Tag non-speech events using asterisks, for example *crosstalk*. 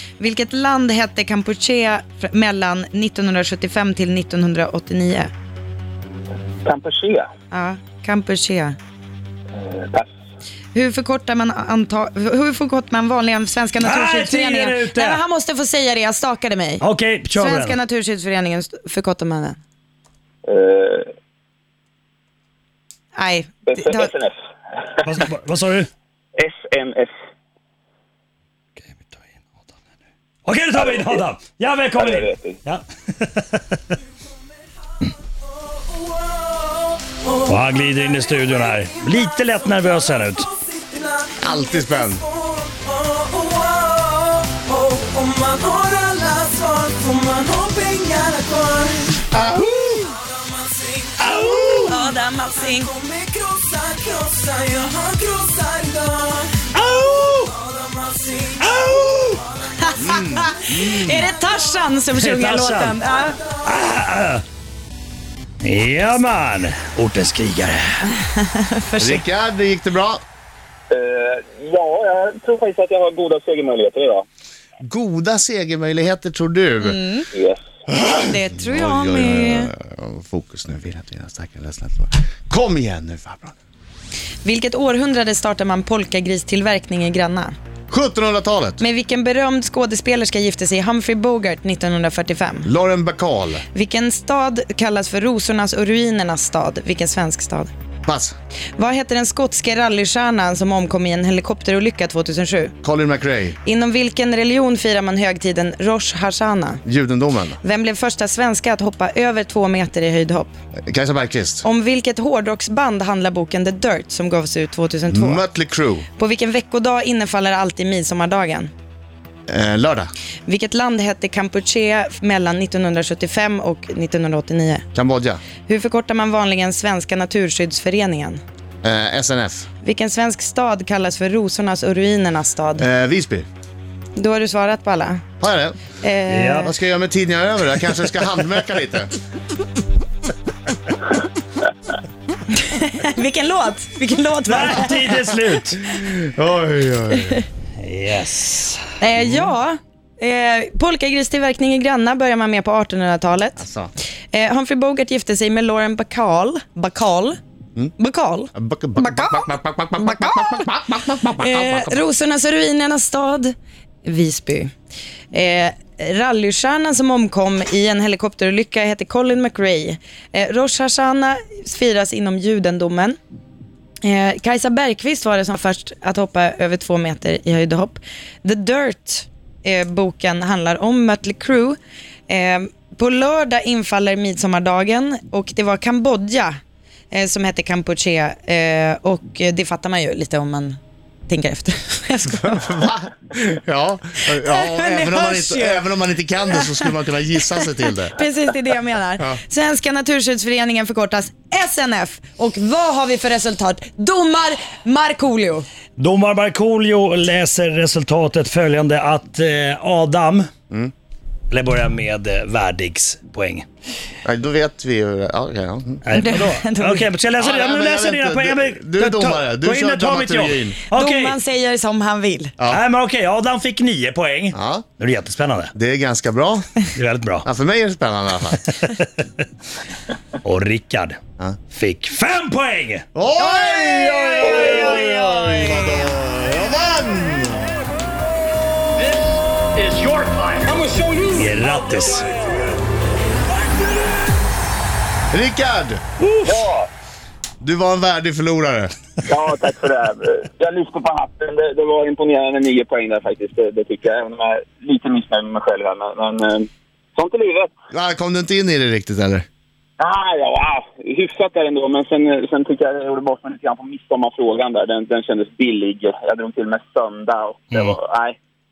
Vilket land hette Kampuchea fr- mellan 1975 till 1989? Kampuchea. Ja, Kampuchea. Eh, pass. Hur förkortar man, anta, hur förkortar man vanliga Svenska Naturskyddsföreningen? tiden är Nej, ute! men han måste få säga det, jag stakade mig. Okej, kör vi Svenska den. Naturskyddsföreningen st- förkortar man den. Eh, Nej. det- S- det- SNS. Vad, vad, vad sa du? SMS. Okej, vi tar in Adam här nu. Okej, då tar vi in Adam! Ja, välkommen Ja, det in! vet vi. Ja. Och han glider in i studion här. Lite lätt nervös ser han ut. Alltid spänd. Om man har alla svar får man ha pengarna kvar Adam Alsing, Adam Alsing. kommer krossa, krossa, ja han krossar idag Adam Alsing, Är det Tarzan som Det är sjunger Tarzan. låten? Ja. Ja man, Ortens krigare. Rickard, gick det bra? Eh, ja, jag tror faktiskt att jag har goda segermöjligheter idag. Goda segermöjligheter tror du? Mm. Yes. Det tror Oj, jag oj, oj, med. oj, oj. Fokus nu, vill att dina stackare ledsna Kom igen nu farbror. Vilket århundrade startar man polkagristillverkning i Granna? 1700-talet. Med vilken berömd skådespelerska gifte sig Humphrey Bogart 1945? Lauren Bacall. Vilken stad kallas för rosornas och ruinernas stad? Vilken svensk stad? Pass. Vad heter den skotska rallystjärnan som omkom i en helikopterolycka 2007? Colin McRae. Inom vilken religion firar man högtiden Rosh Hashanah? Judendomen. Vem blev första svenska att hoppa över två meter i höjdhopp? Kajsa Bergqvist. Om vilket hårdrocksband handlar boken The Dirt som gavs ut 2002? Mötley Crüe. På vilken veckodag innefaller alltid midsommardagen? Eh, lördag. Vilket land hette Kampuchea mellan 1975 och 1989? Kambodja. Hur förkortar man vanligen Svenska Naturskyddsföreningen? Eh, SNF. Vilken svensk stad kallas för rosornas och ruinernas stad? Eh, Visby. Då har du svarat på alla. Har jag det? Eh, Ja. Vad ska jag göra med tiden jag är över? Jag kanske ska handmöka lite. *laughs* Vilken låt? Vilken låt var *laughs* det? Där, tid är slut. *laughs* Oj, oj, oj. Yes. Eh, ja, eh, polkagristillverkning i Granna börjar man med på 1800-talet. Så. Eh, Humphrey Bogart gifte sig med Lauren Bacall. Bacall? Bacall? Back, back, back, back, back, back, back, back, back, back, back, back, back, back. Eh, rosornas och ruinernas stad, Visby. Eh, Rallystjärnan som omkom i en helikopterolycka hette Colin McRae. Eh, Rosh Hashanah firas inom judendomen. Eh, Kajsa Bergqvist var det som först att hoppa över två meter i höjd och hopp. The Dirt, eh, boken, handlar om Mötley Crüe. Eh, på lördag infaller midsommardagen och det var Kambodja eh, som hette Kampuchea eh, och eh, det fattar man ju lite om man tänker efter. *laughs* Jag skojar. *laughs* Va? Ja, ja Men det även, om man hörs ju. inte, även om man inte kan det så skulle man kunna gissa sig till det. Precis, det är det jag menar. Svenska Naturskyddsföreningen alltså förkortas SNF och vad har vi för resultat? Domar Markoolio. Domar Markoolio läser resultatet följande att eh, Adam, Mm. eller börjar med eh, värdigs poäng. Nej, då vet vi ju. Ja, okej, ja. Nej, Det- *laughs* vadå? Okej, men ska jag läsa Ja, det? nej, Ja, men men jag läser vet dina inte. poäng. Ja, men- Du- du är ta- domare. Du gå in och kör ta mitt jobb. dramaturgin. Okej. Domaren säger som han vill. Nej men okej, Adam fick nio poäng. Ja. Det är jättespännande. Det är ganska bra. Det är väldigt bra. Ja, för mig är det spännande i alla fall. Och Rickard fick fem poäng! *laughs* Oj, oj, oj, oj, oj. Jag vann! Grattis! Rickard! Ja, Du var en värdig förlorare. *laughs* ja, tack för det. här. Eh, Jag lyfter på hatten. Det, det var imponerande nio poäng där faktiskt. Det, det tycker jag. Även om jag är lite missnöjd med mig själv här. Men, men eh, sånt är livet. Ja, Kom du inte in i det riktigt eller? Ah, ja, ah, hyfsat där ändå, men sen, sen tycker jag jag gjorde bort mig lite grann på midsommarfrågan där. Den, den kändes billig. Jag drog till med söndag och det Mm. var, nej,